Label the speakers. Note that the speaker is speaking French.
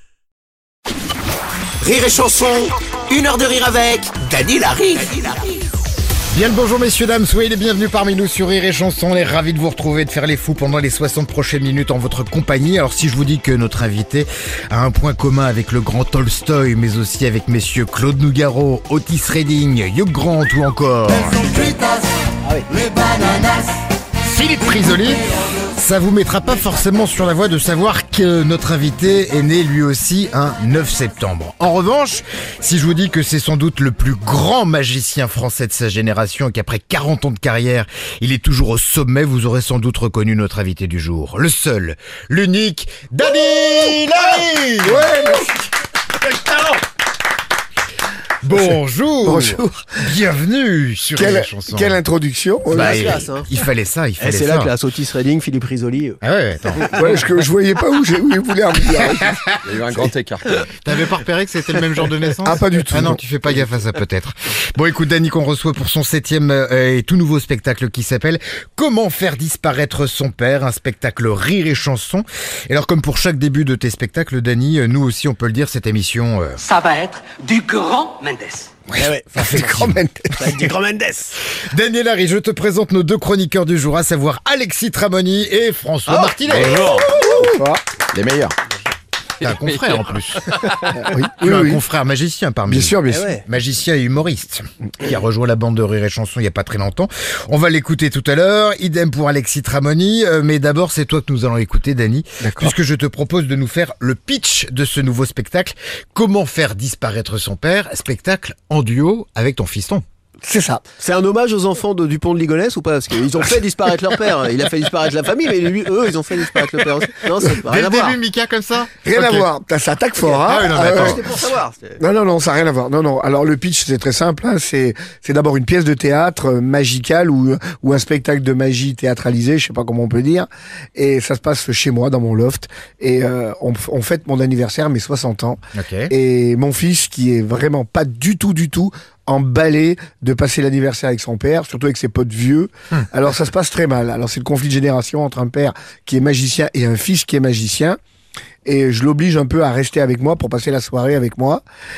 Speaker 1: Rire et Chanson, une heure de rire avec Dany Larry.
Speaker 2: Bien le bonjour messieurs dames, soyez les bienvenus parmi nous sur Rire et Chanson. On est ravis de vous retrouver, de faire les fous pendant les 60 prochaines minutes en votre compagnie. Alors si je vous dis que notre invité a un point commun avec le grand Tolstoy, mais aussi avec messieurs Claude Nougaro, Otis Redding, Hugh Grant ou encore Philippe Prisoli, ça vous mettra pas forcément sur la voie de savoir que notre invité est né lui aussi un 9 septembre. En revanche, si je vous dis que c'est sans doute le plus grand magicien français de sa génération et qu'après 40 ans de carrière, il est toujours au sommet, vous aurez sans doute reconnu notre invité du jour. Le seul, l'unique, Danny Larry Bonjour
Speaker 3: Bonjour.
Speaker 2: Bienvenue sur
Speaker 3: Quelle,
Speaker 2: la chanson.
Speaker 3: quelle introduction
Speaker 2: Bah, il,
Speaker 4: classe, hein.
Speaker 2: il fallait ça, il
Speaker 4: Eh,
Speaker 2: fallait
Speaker 4: c'est la classe, Otis Redding, Philippe Risoli.
Speaker 2: Ah ouais, attends.
Speaker 3: Ouais, je, je voyais pas où, j'ai- où il voulait en venir.
Speaker 5: Il y a eu un grand écart.
Speaker 2: T'avais pas repéré que c'était le même genre de naissance
Speaker 3: Ah, pas du tout,
Speaker 2: Ah non,
Speaker 3: non.
Speaker 2: tu fais pas gaffe à ça peut-être. Bon, écoute, Dany qu'on reçoit pour son septième euh, et tout nouveau spectacle qui s'appelle Comment faire disparaître son père, un spectacle rire et chanson. Et alors, comme pour chaque début de tes spectacles, Dany, euh, nous aussi, on peut le dire, cette émission. euh,
Speaker 6: ça va être du grand Mendes.
Speaker 4: Ouais, du grand Mendes.
Speaker 2: Daniel Harry, je te présente nos deux chroniqueurs du jour, à savoir Alexis Tramoni et François Martinet.
Speaker 5: Bonjour. Les meilleurs.
Speaker 2: Un confrère en plus.
Speaker 3: Oui,
Speaker 2: Tu
Speaker 3: oui,
Speaker 2: as un
Speaker 3: oui.
Speaker 2: confrère magicien parmi
Speaker 3: Bien
Speaker 2: nous.
Speaker 3: sûr, bien
Speaker 4: Eh
Speaker 3: sûr.
Speaker 4: ouais.
Speaker 2: magicien et humoriste, qui a rejoint la bande de Rire et Chanson il y a pas très longtemps. On va l'écouter tout à l'heure. Idem pour Alexis Tramoni. Euh, mais d'abord, c'est toi que nous allons écouter, Dany.
Speaker 3: D'accord.
Speaker 2: Puisque je te propose de nous faire le pitch de ce nouveau spectacle. Comment faire disparaître son père? Spectacle en duo avec ton fiston.
Speaker 3: C'est ça.
Speaker 4: C'est un hommage aux enfants de Dupont de Ligonnès ou pas Parce qu'ils ont fait disparaître leur père. Il a fait disparaître la famille, mais lui, eux, ils ont fait disparaître le père aussi. Non, ça n'a
Speaker 2: Dès
Speaker 4: rien
Speaker 2: le
Speaker 4: à voir.
Speaker 2: début, Mika, comme ça?
Speaker 3: Rien
Speaker 2: Ok.
Speaker 3: à voir. Ça attaque fort, hein
Speaker 2: Ah oui, non, mais attends.
Speaker 3: ouais.
Speaker 4: C'était pour savoir. c'était-
Speaker 3: Non, non, non, ça n'a rien à voir. Non, non. Alors le pitch, c'est très simple. hein. C'est, c'est d'abord une pièce de théâtre euh, magicale ou ou un spectacle de magie théâtralisé, je sais pas comment on peut dire. Et ça se passe chez moi, dans mon loft. Et euh, on, on fête mon anniversaire, mes 60 ans.
Speaker 2: Ok.
Speaker 3: Et mon fils, qui est vraiment pas du tout, du tout emballé de passer l'anniversaire avec son père, surtout avec ses potes vieux. Alors ça se passe très mal. Alors c'est le conflit de génération entre un père qui est magicien et un fils qui est magicien. Et je l'oblige un peu à rester avec moi pour passer la soirée avec moi.